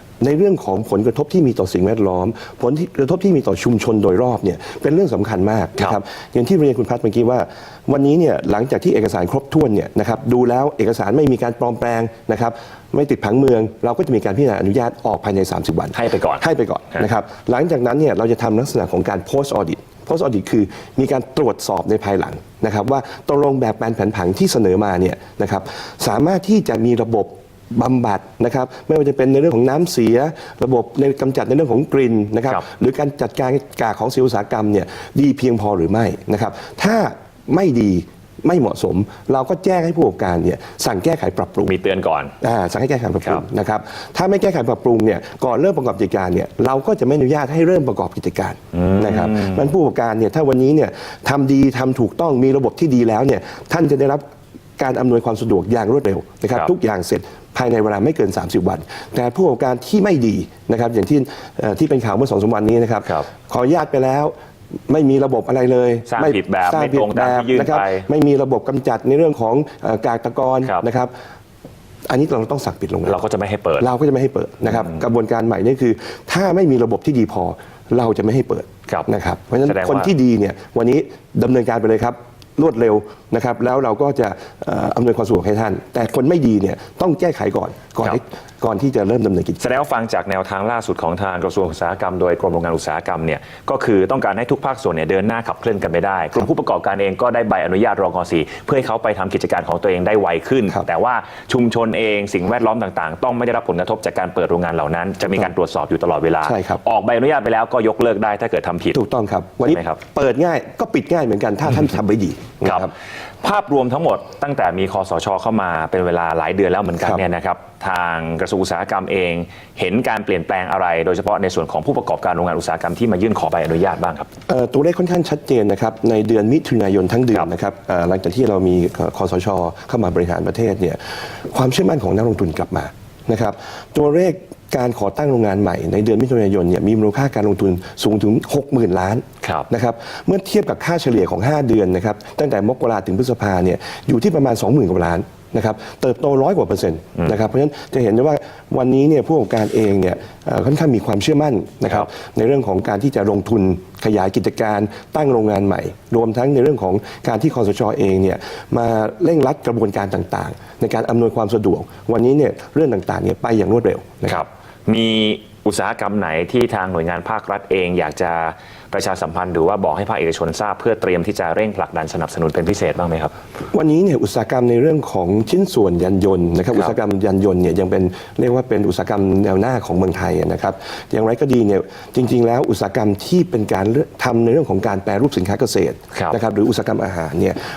ในเรื่องของผลกระทบที่มีต่อสิ่งแวดล้อม ผลที่กระทบที่มีต่อชุมชนโดยรอบเนี่ยเป็นเรื่องสำคัญมากนะคครัรับบอย่างที่เรียนคุณพัฒน์เมื่อกี้ว่า วันนี้เนี่ยหลังจากที่เอกสารครบถ้วนเนี่ยนะครับดูแล้วเอกสารไม่มีการปลอมแปลงนะครับไม่ติดผังเมือง เราก็จะมีการพิจารณาอนุญาตออกภายใน 30 วัน ให้ไปก่อนให้ไปก่อนครับนะครับหลังจากนั้นเนี่ยเราจะทำลักษณะของการ post audit post audit คือมีการตรวจสอบในภายหลังนะครับว่าตกลงแบบแปลนแผนผังที่เสนอมาเนี่ยนะครับสามารถที่จะมีระบบ บำบัดนะครับไม่ว่าจะเป็นในเรื่องของน้ำเสีย ระบบในกำจัดในเรื่องของกลิ่นนะครับครับหรือการจัดการกากของเสียอุตสาหกรรมเนี่ยดีเพียงพอหรือไม่นะครับ ถ้าไม่ดีไม่เหมาะสม เราก็แจ้งให้ผู้ประกอบการเนี่ยสั่งแก้ไขปรับปรุงมีเตือนก่อนอ่าสั่งให้แก้ไขปรับปรุครังบนะครับถ้าไม่แก้ไขปรับปรุงเนี่ยก่อนเริ่มประกอบกิจการเนี่ยเราก็จะไม่อนุญาตให้เริ่มประกอบกิจการนะครับมันผู้ประกอบการเนี่ยถ้าวันนี้เนี่ยทำดีทำถูกต้องมีระบบที่ดีแล้วเนี่ยท่านจะได้รับ การอำนวยความสะดวกอย่างรวดเร็วนะครับครับทุกอย่างเสร็จภายในเวลาไม่เกิน 30 วัน แต่ผู้ประกอบการที่ไม่ดีนะครับอย่างที่เอ่อที่เป็นข่าวเมื่อสองสามวันนี้นะครับครับขออนุญาตไปแล้วไม่มีระบบอะไรเลยสร้างผิดแบบสร้างไม่ผิตดรงตามที่ยื่นนะครับไปไม่มีระบบกำจัดในเรื่องของเอ่อกากตะกอนครับนะครับอันนี้เราต้องสั่งปิดโรงงานเราก็จะไม่ให้เปิด เราก็จะไม่ให้เปิดนะครับกระบวนการใหม่นี่คือ ถ้าไม่มีระบบที่ดีพอเราจะไม่ให้เปิดครับนะครับเพราะฉะนั้แสนดงว่าคนที่ดีเนี่ยวันนี้ดำเนินการไปเลยครับ รวดเร็วนะครับแล้วเราก็จะเอ่ออำนวยความสะดวกให้ท่าน แต่คนไม่ดีเนี่ยต้องแก้ไขก่อนก่อนครับที่ก่อนที่จะเริ่มดำเนินกิจแสดงว่าฟังจากแนวทางล่าสุดของทางกระทรวงอุตสาหกรรมโดยกรมโรงงานอุตสาหกรรมเนี่ยก็คือต้องการให้ทุกภาคส่วนเนี่ยเดินหน้าขับเคลื่อนกันไปได้กลุ่มผู้ประกอบการเองก็ได้ใบอนุญาตรองกสีเพื่อให้เขาไปทำกิจการของตัวเองได้ไวขึ้นครับแต่ว่าชุมชนเองสิ่งแวดล้อมต่างๆ ต้องไม่ได้รับผลกระทบจากการเปิดโรงงานเหล่านั้น จะมีการตรวจสอบอยู่ตลอดเวลา ใช่ครับ ออกใบอนุญาตไปแล้วก็ยกเลิกได้ถ้าเกิดทำผิด ถูกต้องครับ วันนี้ใช่ไหมครับ เปิดง่ายก็ปิดง่ายเหมือนกันถ้าท่านทำไม่ดีครับนะภาพรวมทั้งหมดตั้งแต่มีคอสชเข้ามาเป็นเวลาหลายเดือนแล้วเหมือนกันครับเนี่ยนะครับ ทางกระทรวงอุตสาหกรรมเอง เห็นการเปลี่ยนแปลงอะไร โดยเฉพาะในส่วนของผู้ประกอบการโรงงานอุตสาหกรรมที่มายื่นขอใบอนุญาตบ้างครับเอ่อตัวเลขค่อนข้างชัดเจนนะครับในเดือนมิถุนายนทั้งเดือครันบนะครับเอ่อหลังจากที่เรามีคอสชเข้ามาบริหารประเทศเนี่ยความเชื่อมั่นของนักลงทุนกลับมานะครับตัวเลข การขอตั้งโรงงานใหม่ในเดือนมิถุนายนเนี่ยมีมูลค่าการลงทุนสูงถึง 60,000 ล้านครับนะครับเมื่อเทียบกับค่าเฉลี่ยของ 5 เดือนนะครับตั้งแต่มกราถึงพฤษภาเนี่ยอยู่ที่ประมาณ 20,000กว่าล้านนะครับเติบโตร้อยกว่าเปอร์เซ็นต์นะครับเพราะฉะนั้นจะเห็นได้ว่าวันนี้เนี่ยผู้ประกอบการเองเนี่ยเอ่อค่อนข้างมีความเชื่อมั่นนะครับครับในเรื่องของการที่จะลงทุนขยายกิจการตั้งโรงงานใหม่ รวมทั้งในเรื่องของการที่คอสชเองเนี่ยมาเร่งรัดกระบวนการต่างๆ ในการอำนวยความสะดวก วันนี้เนี่ยเรื่องต่างๆเนี่ยไปอย่างรวดเร็วนะคครัรับบ มีอุตสาหกรรมไหนที่ทางหน่วยงานภาครัฐเอง อยากจะประชาสัมพันธ์หรือว่าบอกให้ภาคเอกชนทราบเพื่อเตรียมที่จะเร่งผลักดันสนับสนุนเป็นพิเศษบ้างไหมครับ วันนี้เนี่ยอุตสาหกรรมในเรื่องของชิ้นส่วนยานยนต์นะครับครับอุตสาหกรรมยานยนต์เนี่ยยังเป็นเรียกว่าเป็นอุตสาหกรรมแนวหน้าของเมืองไทยนะครับอย่างไรก็ดีเนี่ยจริง ๆ แล้วอุตสาหกรรมที่เป็นการเลือกทำในเรื่องของการแปรรูปสินค้าเกษตรครับนะครับหรืออุตสาหกรรมอาหารเนี่ย